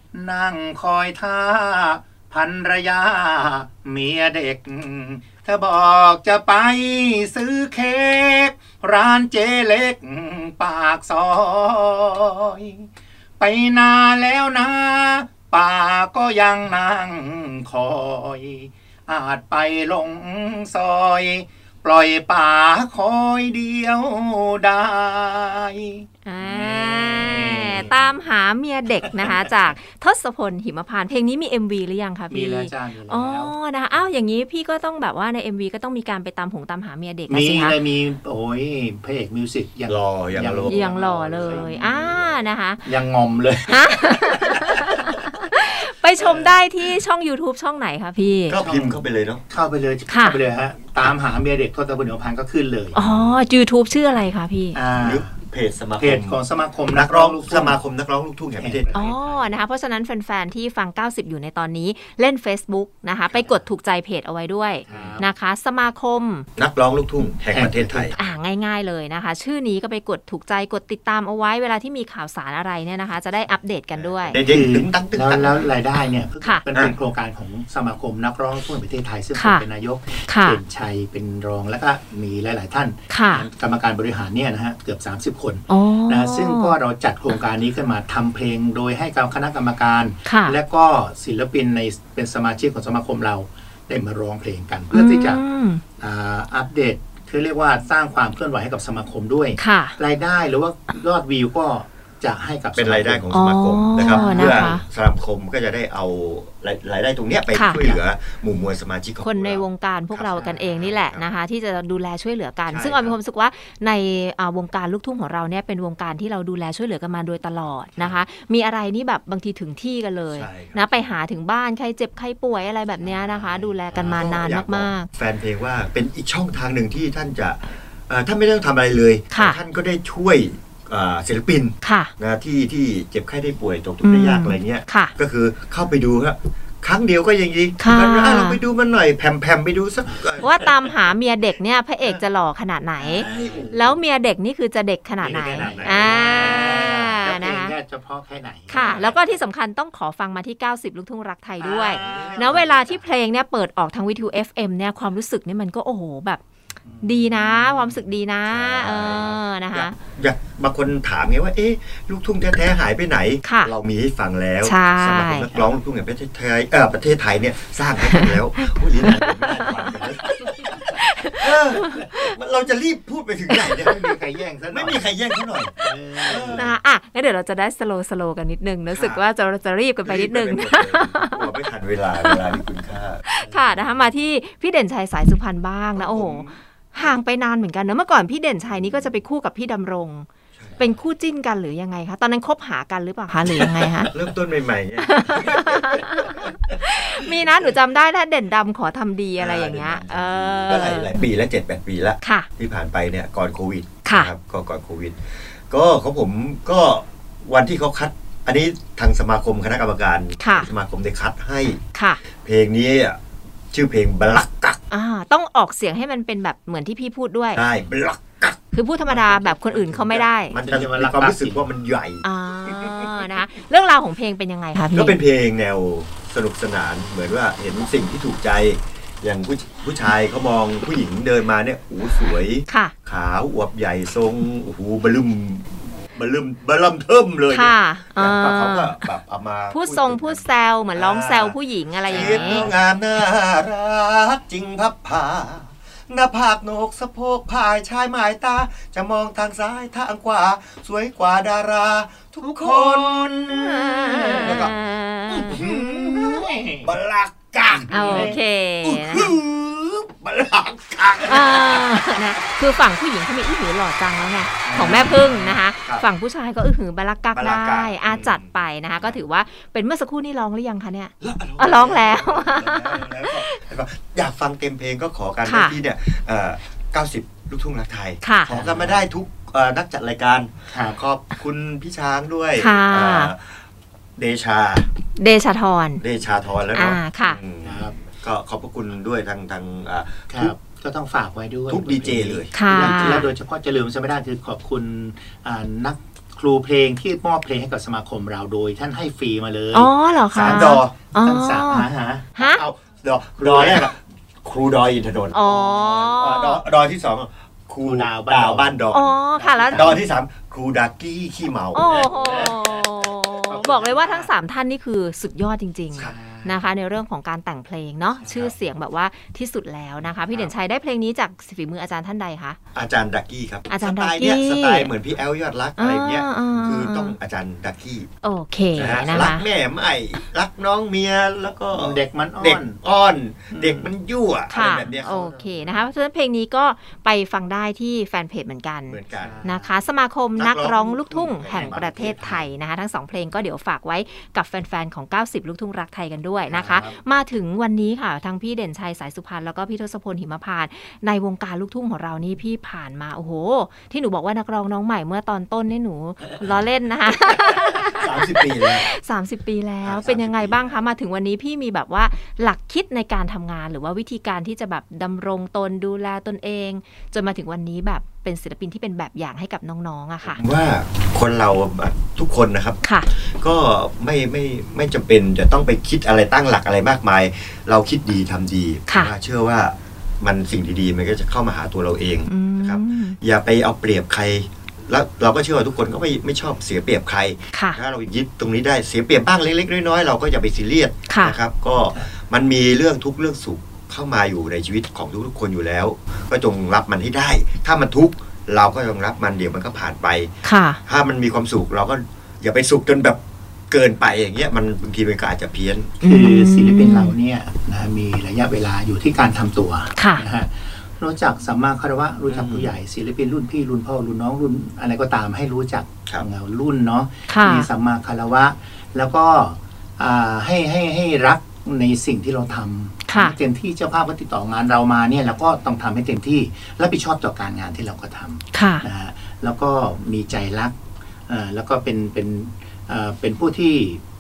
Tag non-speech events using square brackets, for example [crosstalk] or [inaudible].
นั่งคอยท่าพันรยา เมียเด็ก ถ้าบอกจะไปซื้อเค้กร้านเจเล็กปากซอย ไปนานแล้วนะ ป่าก็ยังนั่งคอย อาจไปหลงซอย ปล่อยป่าคอยเดียวได้ อ่า อืม ตามหาเมียเด็กนะคะ [laughs] จากทศพลหิมพานต์เพลงนี้มี MV หรือยังคะ มี พี่ แล้วจ้ามีแล้ อ๋อ ว นะคะอ้าวอย่างนี้พี่ก็ต้องแบบว่าใน MV ก็ต้องมีการไปตามหงตามหาเมียเด็กนะ มี สิคะ เลยมีโอ้ยพระเอกมิวสิกยัง รออย่างรอ ยังหล่อเลย อ่า นะคะ ยังงอมเลย ไปชมได้ที่ช่อง YouTube ช่องไหนคะพี่ ก็พิมพ์เข้าไปเลยเนาะ เข้าไปเลย ค่ะ เข้าไปเลยฮะ ตามหาเมียเด็กโทษตะบุญเหนียวพันก็ขึ้นเลย อ๋อ YouTube ชื่ออะไรคะพี่ ่า หรือเพจสมาค เพจ ม ของสมาคม นักร้อง ลูกทุ่ สมาคมนักร้องลูกทุ่งแห่งประเทศ อ๋อ นะคะ เพราะฉะนั้นแฟน ๆ ที่ฟัง 90 อยู่ในตอนนี้เล่น Facebook นะคะ ไปกดถูกใจเพจเอาไว้ด้วย ครับ นะคะ สมาคม นักร้องลูกทุ่งแห่งประเทศไทย อ่าง่าย ๆ เลยนะคะ ชื่อนี้ก็ไปกดถูกใจกดติดตามเอาไว้เวลาที่มีข่าวสารอะไรเนี่ยนะคะ จะได้อัปเดตกันด้วย เด้งๆตึ้งตั้งตึ้ง แล้ว ตั้ง แล้วรายได้เนี่ย ค่ะ เป็นเป็นโครงการของสมาคมนักร้องลูกทุ่งแห่งประเทศไทย ซึ่งผ ค่ะ มเป็นนายก ค่ะ เป็นชัยเป็นรองแล้วก็มีหลาย ๆ ท่าน ค่ะ กรรมการบริหารเนี่ยนะฮะเกือบ 30 คน อ๋อ นะซึ่งก็เราจัดโครงการนี้ขึ้นมาทำเพลงโดยให้กับคณะกรรมการ ค่ะ และก็ศิลปินในเป็นสมาชิกของสมาคมเราได้มาร้องเพลงกัน เพื่อที่จะ ม อ่าอัปเดตคือเรียกว่าสร้างความเคลื่อนไหวให้กับสมาคมด้วย ค่ะ รายได้หรือว่ายอดวิวก็จะให้กับ เป็นรายได้ของ สมคม สมาคมนะครับ อ๋อนะคะ เพื่อสมาคมก็จะได้เอารายรายได้ตรงเนี้ยไป ค่ะ ช่วยเหลือหมู่มวลสมาชิกของ คนใน เรา วงการพวกเรากันเองนี่แหละ ครับ นะคะ ที่จะดูแลช่วยเหลือกัน ใช่ ซึ่งเอามี ครับ ความรู้สึกว่าในอ่าวงการลูกทุ่งของเราเนี่ยเป็นวงการที่เราดูแลช่วยเหลือกันมาโดยตลอดนะคะ มีอะไรนี่แบบบางทีถึงที่กันเลย ใช่ครับ นะไปหาถึงบ้านใครเจ็บใครป่วยอะไรแบบเนี้ยนะคะ ดูแลกันมานาน อยบอ มาก แฟนเพลงว่าเป็นอีกช่องทางหนึ่งที่ท่านจะเอ่อท่านไม่ต้องทำอะไรเลย ค่ะ แต่ท่านก็ได้ช่วยเอ่อศิลปิน ๆ ค่ะ นะที่ที่เจ็บไข้ได้ป่วยตกทุกข์ได้ยาก อืม อะไรเงี้ย ค่ะ ก็คือเข้าไปดูครับครั้งเดียวก็ยังดี ค่ะ มันอ่ะเราไปดูมันหน่อยแผ่มๆไปดูสักเอ่อ ว่าตามหาเมียเด็กเนี่ยพระเอกจะหล่อขนาดไหน ไอ้โอ้ แล้วเมียเด็กนี่คือจะเด็กขนาดไหน เด็กขนาดไหน อ่า แล้วเพล นะ ง คะ แค่เฉพาะแค่ไหน ค่ะ แล้วก็ที่สำคัญต้องขอฟังมาที่ 90 ลูกทุ่งรักไทยด้วย อ่ ณเวลาที่เพลงเนี่ยเปิดออกทางวิทยุ FM เนี่ยความรู้สึกเนี่ยมันก็โอ้โหแบบดีนะ ความรู้สึกดีนะ ใช่ เออนะ อยา คะ กอยากบางคนถามไงว่า เอ๊ะ ลูกทุ่งแท้ๆหายไปไหน ค่ะ เรามีให้ฟังแล้ว ใช่ สำหรับนักร้องลูกทุ่งแห่งประเทศไทยเออประเทศไทยเนี่ยสร้างให้หมดแล้วโอ้ยลิ้นอ่านไม่ได้ฟังเลยเออเราจะรีบพูดไปถึงไหนเนี่ย ไม่มีใครแย่งซะหน่อไม่ย มีใครแย่งเขาหน่อย เออ นะคะอ่ะงั้นเดี๋ยวเราจะได้สโลสโลกันนิดนึงรู้สึก ครับ ว่าจะจะรีบกันไปนิดนึง รีบไปหมดเลยกลัวไม่ทันเวลาเวลาที่คุณค่า ค่ะนะคะมาที่พี่เด่นชัยสายสุพรรณบ้างนะโอ้โหห่างไปนานเหมือนกันเนอะเมื่อก่อนพี่เด่นชัยนี่ก็จะไปคู่กับพี่ดำรง เป็นคู่จิ้นกันหรือยังไงคะ ตอนนั้นคบหากันหรือเปล่าคะหรือยังไงคะ เริ่มต้นใหม่ๆไง [laughs] มีนะหนูจำได้ถ้าเด่นดำขอทำดีอะไรอย่างเงี้ยเออ ก็หลายหลายปีแล้วเจ็ดแปดปีแล้ว ค่ะ ที่ผ่านไปเนี่ยก่อนโควิด ค่ะ นะครับก็ก่อนโควิด ก็ของผมก็วันที่เขาคัด อันนี้ทางสมาคมคณะกรรมการ ค่ะ สมาคมได้คัดให้ ค่ะ เพลงนี้อ่ะชื่อเพลงบลักกัก อ่าต้องออกเสียงให้มันเป็นแบบเหมือนที่พี่พูดด้วย ได้บลักกัก คือพูดธรรมดาแบบคนอื่นเขาไม่ได้ มันจะมีความรู้สึกว่ามันใหญ่ อ่านะคะเรื่องราวของเพลงเป็นยังไงคะพี่ ก็เป็นเพลงแนวสนุกสนานเหมือนว่าเห็นสิ่งที่ถูกใจ อย่างผู้ผู้ชายเขามองผู้หญิงเดินมาเนี่ยโอ้สวย ค่ะ ขาวอวบใหญ่ทรงโอ้โหบะลึมบะลึมบะลัมเทิมเลยเนี่ย ค่ะอ่า แล้วก็เขาก็แบบเอามา พูดทรง ถึ พูด กัน แซวเหมือนร้อง อ่า แซวผู้หญิงอะไรอย่าง ชีวิต นี้ งามน่ารักจริงพับผาหน้าผากโหนกสะโพกผายชายหมายตา จะมองทางซ้ายทางขวาสวยกว่าดารา ทุกคนแล้วก็บลากกัง อ่าโอเคนะคะ บลากกัง อ่านะคือฝั่งผู้หญิงเขามีอื้อหือหล่อจังแล้วไงของแม่พึ่งนะคะ ครับ ฝั่งผู้ชายก็อื้อหือบารักกัก บารักกักได้อาจัดไปนะคะ ก็ถือว่าเป็นเมื่อสักครู่นี่ร้องหรือยังคะเนี่ย แล้ว อ่ะร้องแล้ว แล้วก็แล้วก็อยากฟังเต็มเพลงก็ขอกัน ค่ะ ที่เนี่ยเอ่อ90 ลูกทุ่งรักไทย ค่ะ ขอกันมาได้ทุกเอ่อนักจัดรายการ ครับ ขอบคุณพี่ช้างด้วย ค่ะ เอ่อเดชา เดชาธร เดชาทรแล้วเนาะ อ่าค่ะ อืม ครับ ก็ขอบพระคุณด้วยทางทางอ่า ค ทุ รับกก็ต้องฝากไว้ด้วย ทุก DJ เลย ค่ะ และโดยเฉพาะจะลืมซะไม่ได้คือขอบคุณอ่านักครูเพลงที่มอบเพลงให้กับสมาคมเราโดย ท่านให้ฟรีมาเลย อ๋อเหรอคะ สามดอ อ๋อ ทั้งสามหาหา ฮะ เอาดอดอแรกอะครูดอยอินทนนท์ อ๋อ เอ่อดอดอที่สองอะครู ดา ดาว ว บ้านดอก บ้านดอก อ๋อค่ะแล้ว ดอที่สามครูดากี้ขี้เมา โอ้โหบอกเลยว่าทั้งสามท่านนี่คือสุดยอดจริง ๆ นะคะ ในเรื่องของการแต่งเพลงเนาะชื่อเสียงแบบว่าที่สุดแล้วนะคะ พี่เด่นชัยได้เพลงนี้จากฝีมืออาจารย์ท่านใดคะ อาจารย์ดักกี้ครับ อาจารย์ สไตล์เนี่ย ดักกี้ สไตล์เหมือนพี่แอลยอดรักอะไรเงี้ย อ่า คือต้อง า อาจารย์ดักกี้ โอเค นะฮะ นะ รัก คะ แม่ไม่รักน้องเมียแล้วก็ เด็กมันอ่ เด็ อก น อ้อน อืม เด็กมันยั่วอะไร ค่ะ แบบเนี้ย โอเคนะคะเพราะฉะนั้นเพลงนี้ก็ไปฟังได้ที่แฟนเพจเหมือนกัน เหมือนกัน นะคะ สมาคมนัก นักร้ ร้อ อง ง ลูกทุ่ง ลูกทุ่ง แห่งประเทศไทยนะคะ ทั้งสองเพลงก็เดี๋ยวฝากไว้กับแฟนๆของ 90 ลูกทุ่งรักไทยกันด้วยนะคะ ครับ มาถึงวันนี้ค่ะทั้งพี่เด่นชัยสายสุพรรณแล้วก็พี่ทศพลหิมพานต์ในวงการลูกทุ่งของเรานี่พี่ผ่านมาโอ้โห ที่หนูบอกว่านักร้องน้องใหม่เมื่อตอนต้นนี่หนูล้อเล่นนะคะ [laughs] สามสิบปีแล้ว 30 ปีแล้ คว รับ เป็นยังไง 30ปี บ้างคะ มาถึงวันนี้พี่มีแบบว่าหลักคิดในการทำงาน หรือว่าวิธีการที่จะแบบดำรงตนดูแลตนเอง จนมาถึงวันนี้แบบเป็นศิลปินที่เป็นแบบอย่างให้กับน้องๆอะค่ะ ผมว่าคนเราอะทุกคนนะครับ ค่ะ ก็ไม่ไม่ไม่จำเป็นจะต้องไปคิดอะไรตั้งหลักอะไรมากมาย เราคิดดีทำดี ค่ะ ผมว่าเชื่อว่ามันสิ่งดีๆมันก็จะเข้ามาหาตัวเราเอง อืม นะครับ อย่าไปเอาเปรียบใคร แล้วเราก็เชื่อว่าทุกคนก็ไม่ไม่ชอบเสียเปรียบใคร ค่ะ ถ้าเรายึดตรงนี้ได้เสียเปรียบบ้างเล็กๆน้อยๆเราก็อย่าไปซีเรียส ค่ะ นะครับก็มันมีเรื่องทุกข์เรื่องสุขเข้ามาอยู่ในชีวิตของทุกๆคนอยู่แล้ว ก็จงรับมันให้ได้ ถ้ามันทุกข์เราก็จงรับมันเดี๋ยวมันก็ผ่านไป ค่ะ ถ้ามันมีความสุขเราก็อย่าไปสุขจนแบบเกินไปอย่างเงี้ยมันบางทีมันก็อาจจะเพี้ยน คือศิลปินเราเนี่ยนะมีระยะเวลาอยู่ที่การทำตัว ค่ะ นะฮะรู้จักสัมมาคารวะรู้จัก อืม ผู้ใหญ่ศิลปินรุ่นพี่รุ่นพ่อรุ่นน้องรุ่นอะไรก็ตามให้รู้จัก ครับ เงารุ่นเนาะ ค่ะ มีสัมมาคารวะ แล้วก็อ่าให้ให้ให้รักในสิ่งที่เราท ค่ะ ำเต็มที่เจ้าภาพก็ติดต่องานเรามาเนี่ยเราก็ต้องทำให้เต็มที่รับผิดชอบต่อการงานที่เราก็ทำ ค่ะ นะฮะแล้วก็มีใจรักเอ่อแล้วก็เป็นเป็นเอ่อเป็นผู้ที่